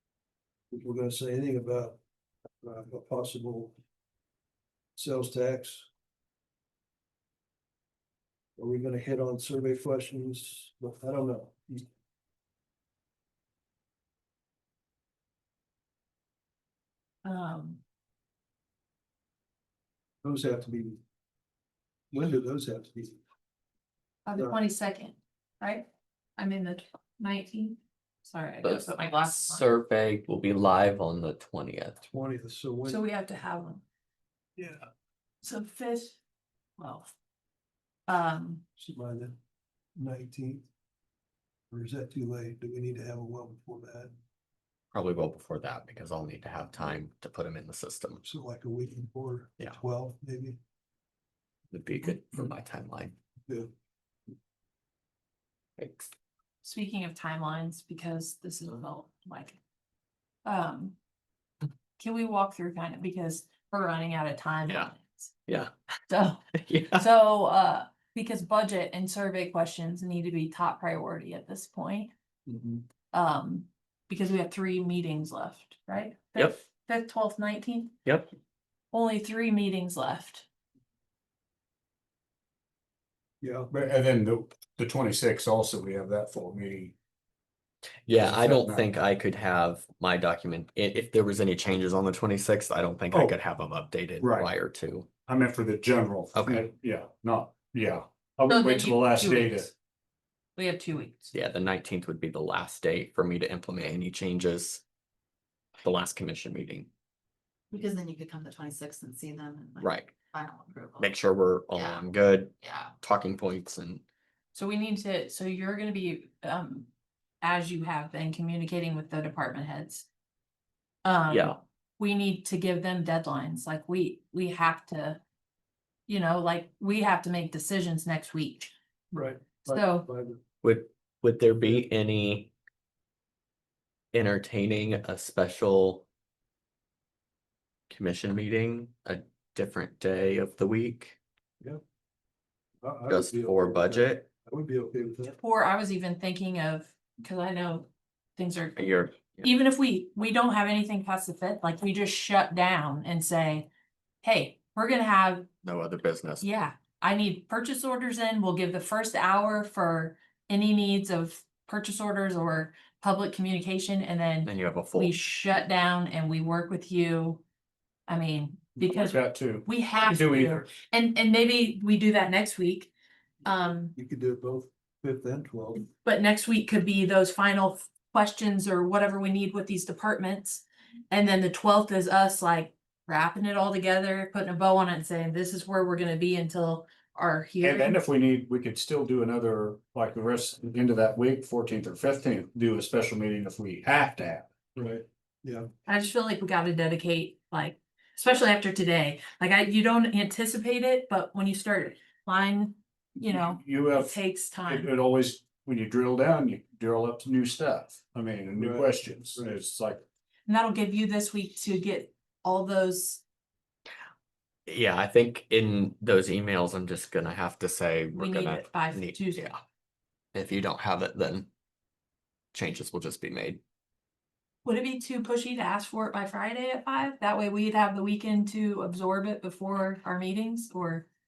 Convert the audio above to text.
If we're gonna say anything about uh a possible. Sales tax. Are we gonna hit on survey questions? Well, I don't know. Um, Those have to be. When do those have to be? on Uh, the Yeah. twenty-second, right? I'm in the nineteenth, sorry, I gotta put my The glasses on. survey will be live on the twentieth. Twentieth, so So when? we have to have them, Yeah. so fifth, well. Um, So by the nineteenth? Or is that too late? Do we need to have it well before that? Probably well before that, because I'll need to have time to put them in the system. So like a week before? Yeah. Twelve, maybe? Would be good for my timeline. Yeah. Thanks. speaking of timelines, because this is about like. Um. Can we walk through kind of, because we're running out of time. Yeah. on this. Yeah, So. yeah. So, uh, because budget and survey questions need to be top priority at this point, Mm-hmm. um, because we have three meetings left, right? Yep. Fifth- Fifth, twelfth, nineteenth? Yep. Only three meetings left. Yeah, But and then the the twenty sixth also, we have that full meeting. Yeah, I don't think I could have my document, i- if there was any changes on the twenty-sixth, I don't think I Oh. could have them updated Right. prior to. I meant for the general. Okay. Yeah, not, yeah. I So would then wait till the you- last two day to, weeks. We have two weeks. Yeah, the nineteenth would be the last date for me to implement any changes. The last commission meeting, Because then you could come the twenty-sixth and see them and. like, right? Final approval. Make sure we're all Yeah. on good Yeah, talking points and So we need to, so you're gonna be, um, as you have been communicating with the department heads. Um. Yeah. We need to give them deadlines, like we, we have to. You know, like, we have to make decisions next week, right. By- so. by the- Would, would there be any? Entertaining a special? Commission meeting, a different day of the week, I- I would just be okay for with that. budget, I would be okay with that. Or I was even thinking of, cause I know things are, you're, Yeah. even if we, we don't have anything past the fifth, like we just shut down and say. Hey, we're gonna have, no other business. yeah, I need purchase orders in, we'll give the first hour for any needs of purchase orders or public communication and then. Then you have a full, We shut down and we work with you. I mean, like because that too. we have Do to, either. and, and maybe we do that next week. Um. You could do it both fifth and twelfth. But next week could be those final f- questions or whatever we need with these departments. And then the twelfth is us like wrapping it all together, putting a bow on it and saying, this is where we're gonna be until our And then hearing. if we need, we could still do another, like the rest, into that week, fourteenth or fifteenth, do a special meeting if we have to have. Right. Yeah, I just feel like we gotta dedicate, like, especially after today, like I, you don't anticipate it, but when you start line, you know, You it have, takes it time. it always, when you drill down, you drill up new stuff. I mean, and new Right. questions. Right. It's like, And that'll give you this week to get all those, yeah, I think in those emails, I'm just gonna have to say, we we're need gonna. it by need- Tuesday. yeah. If you don't have it, then. Changes will just be made. Would it be too pushy to ask for it by Friday at five? That way we'd have the weekend to absorb it before our meetings or,